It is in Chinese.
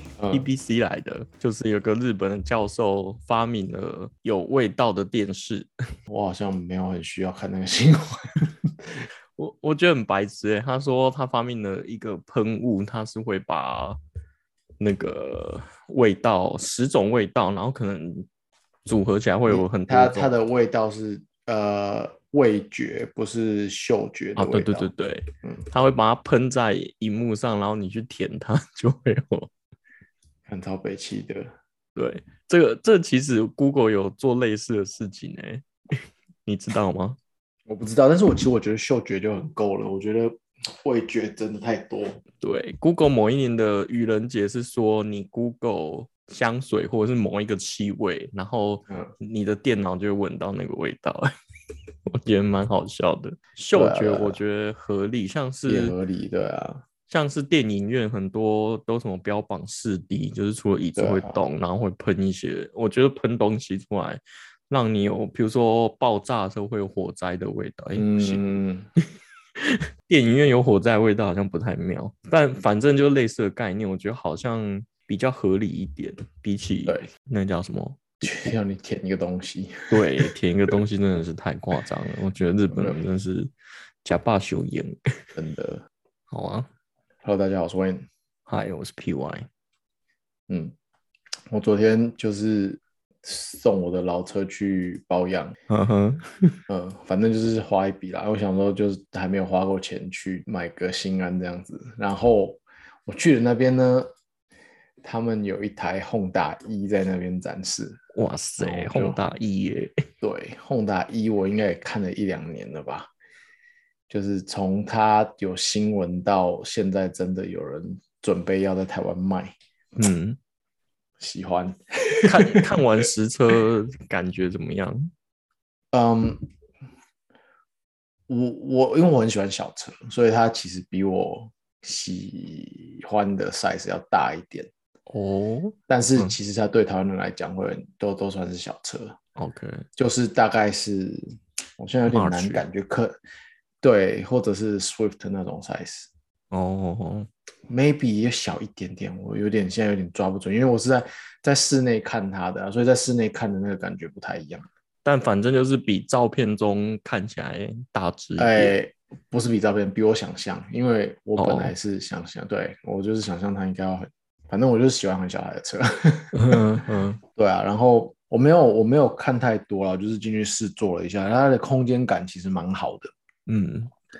嗯 e b c 来的，就是有个日本的教授发明了有味道的电视，我好像没有很需要看那个新闻。我我觉得很白痴诶、欸他说他发明了一个喷雾，它是会把那个味道十种味道，然后可能组合起来会有 很多它种嗯它的味道是呃味觉，不是嗅觉的啊，味对道。对对对，嗯他会把它喷在荧幕上，然后你去舔它就会有。 很超北气的。对，这个这其实 Google 有做类似的事情诶、 你知道吗？我不知道，但是我其实我觉得嗅觉就很够了，我觉得味觉真的太多。对，Google 某一年的愚人节是说，你 Google 香水或者是某一个气味，然后嗯你的电脑就会闻到那个味道， 我觉得蛮好笑的。嗅啊觉对啊我觉得合理，像也是合理的啊，像是电影院很多都什么标榜四 D，就是除了椅子对啊会动，然后会喷一些，我觉得喷东西出来，让你有，比如说爆炸的时候会有火灾的味道，哎、不行。嗯，电影院有火灾的味道好像不太妙，但反正就类似的概念，我觉得好像比较合理一点，比起对，那叫什么，要你舔一个东西，对，舔一个东西真的是太夸张了，我觉得日本人真的是假霸修言。真的。好啊， Hello，大家好，我是 Wayne。嗨，我是 PY，嗯，我昨天就是送我的老车去保养，呵呵，嗯，反正就是花一笔啦。我想说，就是还没有花过钱去买个心安这样子。然后我去的那边呢，他们有一台 Honda E 在那边展示。哇塞，好就宏大 E 耶，对，Honda E 我应该也看了一两年了吧，就是从它有新闻到现在，真的有人准备要在台湾卖，嗯，喜欢。看看完实车感觉怎么样？嗯，我我因为我很喜欢小车，所以它其实比我喜欢的 size 要大一点，哦但是嗯其实它对台湾人来讲会很都都算是小车， ，OK，就是大概是我现在有点 March 难感觉可对，或者是 Swift 那种 size。哦， maybe 也小一点点，我有点现在有点抓不准，因为我是在在室内看它的啊、所以在室内看的那个感觉不太一样。但反正就是比照片中看起来大只一点。哎，不是比照片，比我想象，因为我本哦来是想象，对我就是想象它应该要很，反正我就是喜欢很小台的车。嗯嗯对啊，然后我没有我没有看太多了，就是进去试坐了一下，它的空间感其实蛮好的。嗯，